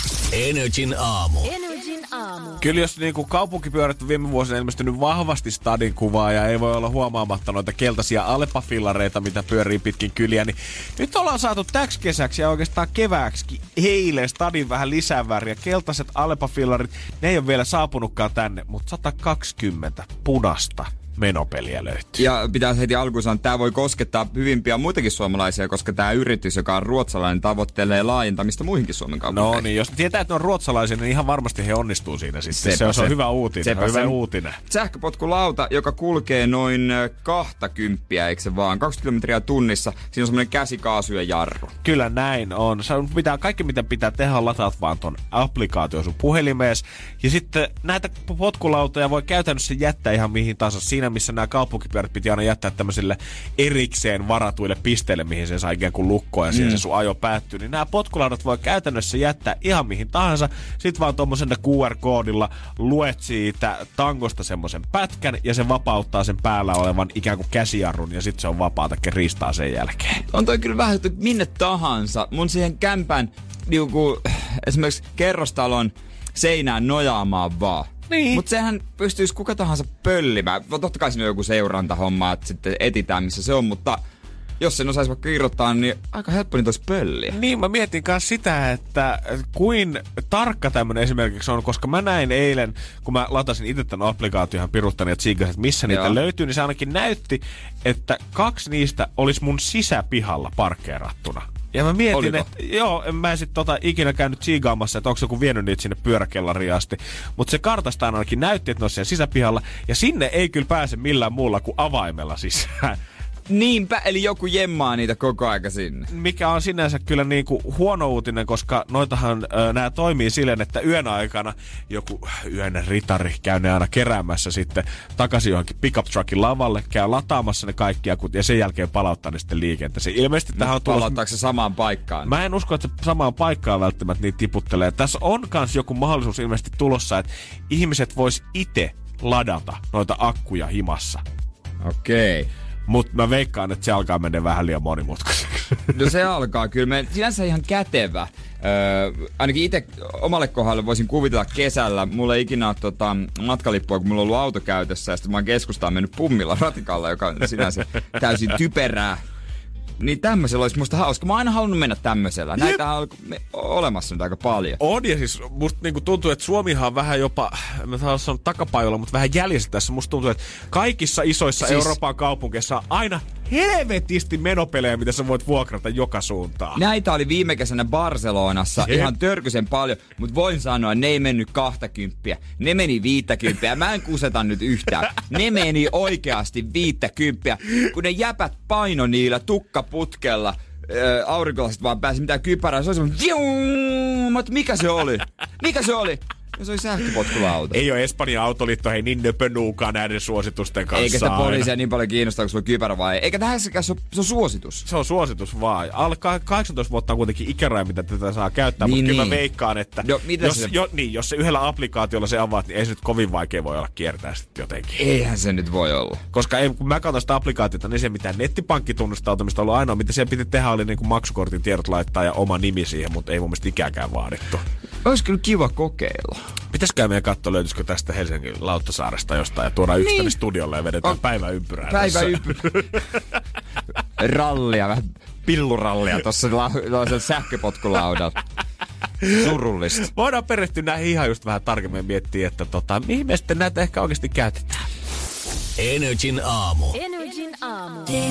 Energin aamu. Energin aamu. Kyllä jos niinku kaupunkipyörät on viime vuosina ilmestynyt vahvasti stadin kuvaa ja ei voi olla huomaamatta noita keltaisia alepafillareita, mitä pyörii pitkin kyliä, niin nyt ollaan saatu täksi kesäksi ja oikeastaan kevääksi eilen stadin vähän lisää väriä. Keltaiset alepafillarit, ne ei ole vielä saapunutkaan tänne, mutta 120 punasta menopeliä löytyy. Ja pitää heti alkuun sanoa, että tämä voi koskettaa hyvin pian muitakin suomalaisia, koska tämä yritys, joka on ruotsalainen, tavoittelee laajentamista muihinkin Suomen kaupunkeihin. No niin, jos tietää, että ne on ruotsalaisia, niin ihan varmasti he onnistuu siinä sitten. Se, Sepä se, on se. hyvä uutinen. Sepä hyvä se. uutinen. Sähköpotkulauta, joka kulkee noin ö, 20, eikö se vaan? 20 kilometriä tunnissa. Siinä on semmoinen käsikaasu ja jarru. Kyllä näin on. Sun pitää, kaikki mitä pitää tehdä on lataat vaan ton applikaatio sun puhelimees. Ja sitten näitä potkulautoja voi käytännössä jättää ihan mihin tahansa. Siinä missä nämä kaupunkipyörät piti aina jättää tämmöisille erikseen varatuille pisteille, mihin se saa ikään kuin lukkoa ja siihen se sun ajo päättyy. Niin nämä potkulaudat voi käytännössä jättää ihan mihin tahansa. Sitten vaan tuommoisella QR-koodilla luet siitä tangosta semmoisen pätkän ja se vapauttaa sen päällä olevan ikään kuin käsijarrun ja sitten se on vapaata ristaa sen jälkeen. On toi kyllä vähän, että minne tahansa. Mun siihen kämpän, niinku, esimerkiksi kerrostalon seinään nojaamaan vaan. Niin. Mutta sehän pystyisi kuka tahansa pöllimään. Totta kai siinä on joku seurantahomma, että sitten etitään missä se on, mutta jos sen osaisi vaikka irrottaa, niin aika helppo niitä olisi pölliä. Niin, mä mietin myös sitä, että kuin tarkka tämmönen esimerkiksi on, koska mä näin eilen, kun mä latasin itse tämän applikaation ihan piruttani ja tsiikasin, että missä niitä Joo. löytyy, niin se ainakin näytti, että kaksi niistä olisi mun sisäpihalla parkkeerattuna. Ja mä mietin, Oliko? että joo, en mä sit tota ikinä käynyt tsiigaamassa, että onko joku vienyt niitä sinne pyöräkellariin asti. Mutta se kartasta ainakin näytti, että ne on siellä sisäpihalla. Ja sinne ei kyllä pääse millään muulla kuin avaimella sisään. Niinpä, eli joku jemmaa niitä koko aika sinne. mikä on sinänsä kyllä niin kuin huono uutinen, koska noitahan nämä toimii silleen, että yön aikana joku yön ritari käy ne aina keräämässä sitten takaisin johonkin pickup truckin lavalle, käy lataamassa ne kaikki akut ja sen jälkeen palauttaa ne sitten liikenteeseen. Ilmeisesti tähän on tulossa... Palauttaako se samaan paikkaan? Mä en usko, että samaan paikkaan välttämättä niitä tiputtelee. Tässä on kans joku mahdollisuus ilmeisesti tulossa, että ihmiset vois itse ladata noita akkuja himassa. Okei. Okay. Mutta mä veikkaan, että se alkaa mennä vähän liian monimutkaiseksi. No se alkaa kyllä. Me, sinänsä ihan kätevä. Öö, ainakin itse omalle kohdalle voisin kuvitella kesällä. Mulla ei ikinä ole tota, matkalippua, kun mulla on ollut auto käytössä. Ja sitten mä oon keskustaan mennyt pummilla ratikalla, joka on sinänsä täysin typerää. Niin tämmöisellä olisi musta hauska. Mä oon aina halunnut mennä tämmöisellä. Näitä on olemassa nyt aika paljon. On, ja siis musta niinku tuntuu, että Suomihan on vähän jopa, mä sanoa takapajolla, mutta vähän jäljessä tässä. Musta tuntuu, että kaikissa isoissa siis... Euroopan kaupungeissa on aina helvetisti menopelejä, mitä sä voit vuokrata joka suuntaan. Näitä oli viime kesänä Barcelonassa Jep. ihan törkysen paljon, mutta voin sanoa, ne ei mennyt kahtakymppiä. Ne meni viittäkymppiä. Mä en kuseta nyt yhtään. Ne meni oikeasti viittäkymppiä, kun ne jäpät paino niillä tukkaputkella. Ö, aurinkolasit vaan pääsi mitään kypärää. Se oli semmoinen, mikä se oli? Mikä se oli? Se oli sähköpotkulauta. Ei ole Espanjan autoliitto hei niin nöpönuukaan näiden suositusten kanssa. Eikä sitä poliisia niin paljon kiinnostaa, kun sulla on kypärä vai ei. Eikä tähänkään se, on- se on suositus. Se on suositus vaan. Alle ka- 18 vuotta on kuitenkin ikäraja, mitä tätä saa käyttää, Niin, mutta kyllä mä niin. veikkaan, että No, mitä jos, se- jo, niin, jos se yhdellä applikaatiolla se avaat, niin ei se nyt kovin vaikea voi olla kiertää sitten jotenkin. Eihän se nyt voi olla. Koska ei, kun mä katson sitä applikaatiota, niin se mitään nettipankkitunnistautumista ollut ainoa, mitä siellä piti tehdä, oli niin kuin maksukortin tiedot laittaa ja oma nimi siihen, mutta ei mun mielestä ikääkään vaadittu. Olisi kyllä kiva kokeilla. Pitäisikö meidän katsoa, löytyisikö tästä Helsingin Lauttasaaresta jostain ja tuodaan yksi Niin. tänne studiolle ja vedetään On- päiväympyrää. Päivä tässä. ypy. Rallia, vähän pillurallia tuossa la- sähköpotkulaudalla. Surullista. Voidaan perehtyä näihin ihan just vähän tarkemmin ja miettiä, että tota, mihin me sitten näitä ehkä oikeasti käytetään. Energin aamu. Energin aamu.